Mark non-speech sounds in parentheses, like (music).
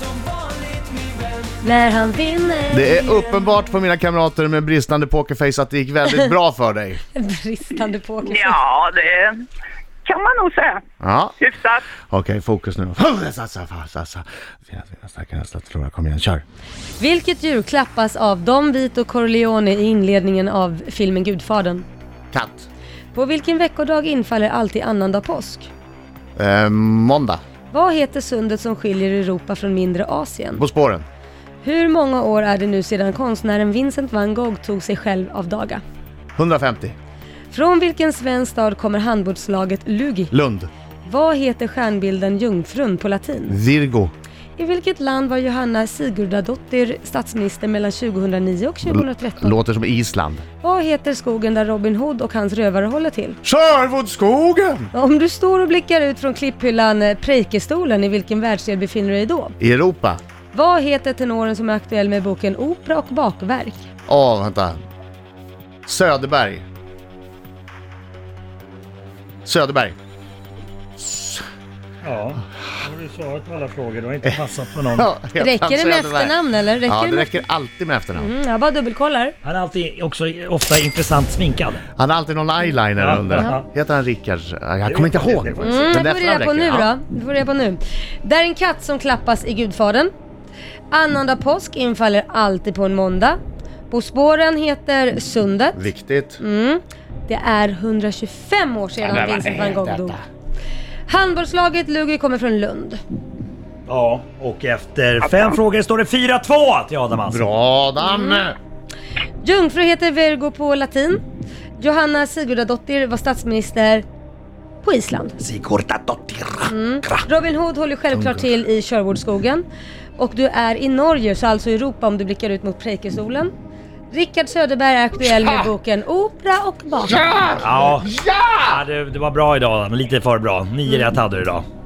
När han vinner Det är uppenbart för mina kamrater med bristande pokerface att det gick väldigt bra för dig. (laughs) Bristande poker. Ja, det kan man nog säga. Ja, Hyfsat. okej fokus nu. Satsa, satsa. Fina, fina, starka nästa, förlora, kom igen, kör. Vilket djur klappas av Don Vito Corleone i inledningen av filmen Gudfadern? Katt. På vilken veckodag infaller alltid annandag påsk? Eh, måndag. Vad heter sundet som skiljer Europa från mindre Asien? På spåren. Hur många år är det nu sedan konstnären Vincent van Gogh tog sig själv av daga? 150. Från vilken svensk stad kommer handbollslaget Lugi? Lund. Vad heter stjärnbilden Jungfrun på latin? Virgo. I vilket land var Johanna Sigurdardottir statsminister mellan 2009 och 2013? Låter som Island. Vad heter skogen där Robin Hood och hans rövare håller till? Sherwoodskogen! Om du står och blickar ut från klipphyllan eh, Preikestolen, i vilken världsdel befinner du dig då? I Europa. Vad heter tenoren som är aktuell med boken Opera och bakverk? Åh, vänta. Söderberg. Söderberg. (laughs) Ja, nu har du svarat på alla frågor. Du har inte passat på någon. Ja, heter han Räcker det med Söderberg? efternamn eller? Räcker Ja, det det med... räcker alltid med efternamn. Mm, jag bara dubbelkollar. Han är alltid också ofta intressant sminkad. Han har alltid någon eyeliner Ja, under. ja. Heter han Rickard? Ja, Jag kommer inte ihåg. Mm, Men Mm, det får vi efternamn reda på nu räcker. då. Ja. Det får vi reda på nu. Där är en katt som klappas i Gudfadern. Annandag påsk infaller alltid på en måndag. På spåren heter Sundet. Viktigt. Mm. Det är 125 år sedan men vad Vincent är van Gogh detta? dog. Handbollslaget Lugi kommer från Lund. Ja, och efter fem frågor står det 4-2 till Adam alltså. Alsing. Bra Adam! Mm. Jungfru heter Virgo på latin. Johanna Sigurdardottir var statsminister på Island. Mm. Robin Hood håller självklart till i Sherwoodskogen. Och du är i Norge, så alltså Europa om du blickar ut mot Preikestolen. Rickard Söderberg är aktuell med boken Opera och bak. Ja, ja det, det var bra idag. men Lite för bra. Nio rätt hade du idag.